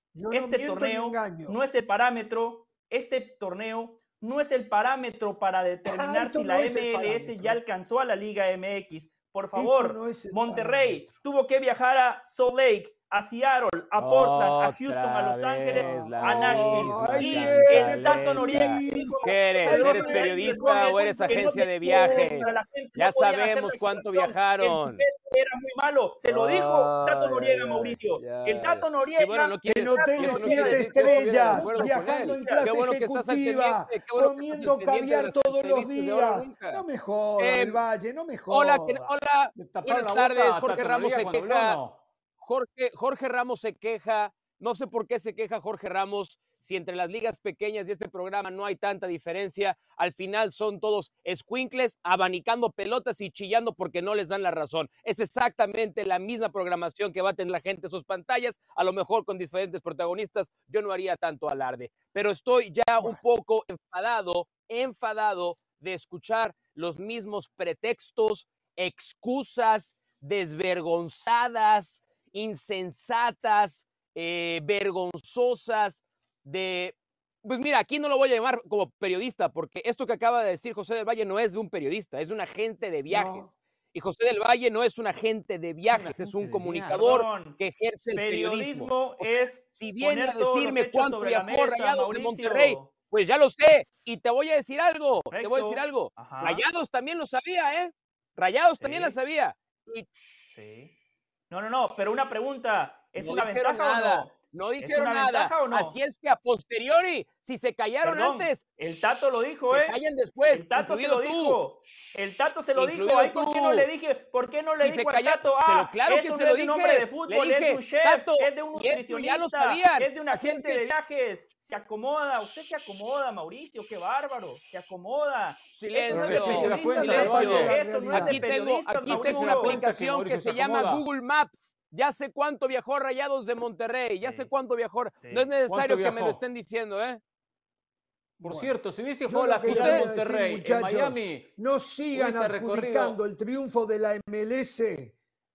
este torneo no es el parámetro. Este torneo no es el parámetro para determinar si la MLS ya alcanzó a la Liga MX. Por favor, Monterrey tuvo que viajar a Salt Lake, a Seattle, a Portland, a Houston, a Los Ángeles, a Nashville. el Tato Noriega ¿Qué eres? ¿Eres periodista o eres agencia de viajes? Ya sabemos cuánto viajaron era muy malo. Se lo dijo Tato Noriega, Mauricio. El Tato Noriega. no en hoteles siete estrellas, viajando en clase ejecutiva, comiendo caviar todos los días. No me jodas, el em, Valle, no me jodas. Hola, hola. Buenas tardes, Jorge Ramos se queja. Jorge, Jorge Ramos se queja. No sé por qué se queja Jorge Ramos si entre las ligas pequeñas y este programa no hay tanta diferencia, al final son todos escuincles abanicando pelotas y chillando porque no les dan la razón. Es exactamente la misma programación que va a tener la gente en sus pantallas, a lo mejor con diferentes protagonistas. Yo no haría tanto alarde, pero estoy ya un poco enfadado, enfadado de escuchar los mismos pretextos, excusas desvergonzadas, insensatas, eh, vergonzosas de, pues mira, aquí no lo voy a llamar como periodista, porque esto que acaba de decir José del Valle no es de un periodista, es de un agente de viajes. Y José del Valle no es un agente de viajes, es un comunicador que ejerce el periodismo. es si viene a decirme cuánto viajó Rayados en Monterrey, pues ya lo sé. Y te voy a decir algo, te voy a decir algo. Rayados también lo sabía, ¿eh? Rayados también lo sabía. Sí. No, no, no, pero una pregunta, ¿es una ventaja o no? No dijeron nada. ¿o no? Así es que a posteriori, si se callaron antes. El Tato lo dijo, ¿eh? Se callan después. El Tato se lo dijo. El Tato se lo dijo. ¿por qué no le dije? ¿Por qué no le dijo al Tato? Ah, claro eso que no es de un hombre de fútbol, es de un chef, es de un nutricionista, es de un agente de viajes. Se acomoda, usted se acomoda, Mauricio, qué bárbaro. Se acomoda. Silencio. Aquí tengo, aquí tengo una aplicación que se llama Google Maps ya sé cuánto viajó Rayados de Monterrey, ya sé cuánto viajó. No es necesario que me lo estén diciendo, ¿eh? Por cierto, si hubiese jugado la final de Monterrey en Miami, no sigan adjudicando el triunfo de la MLS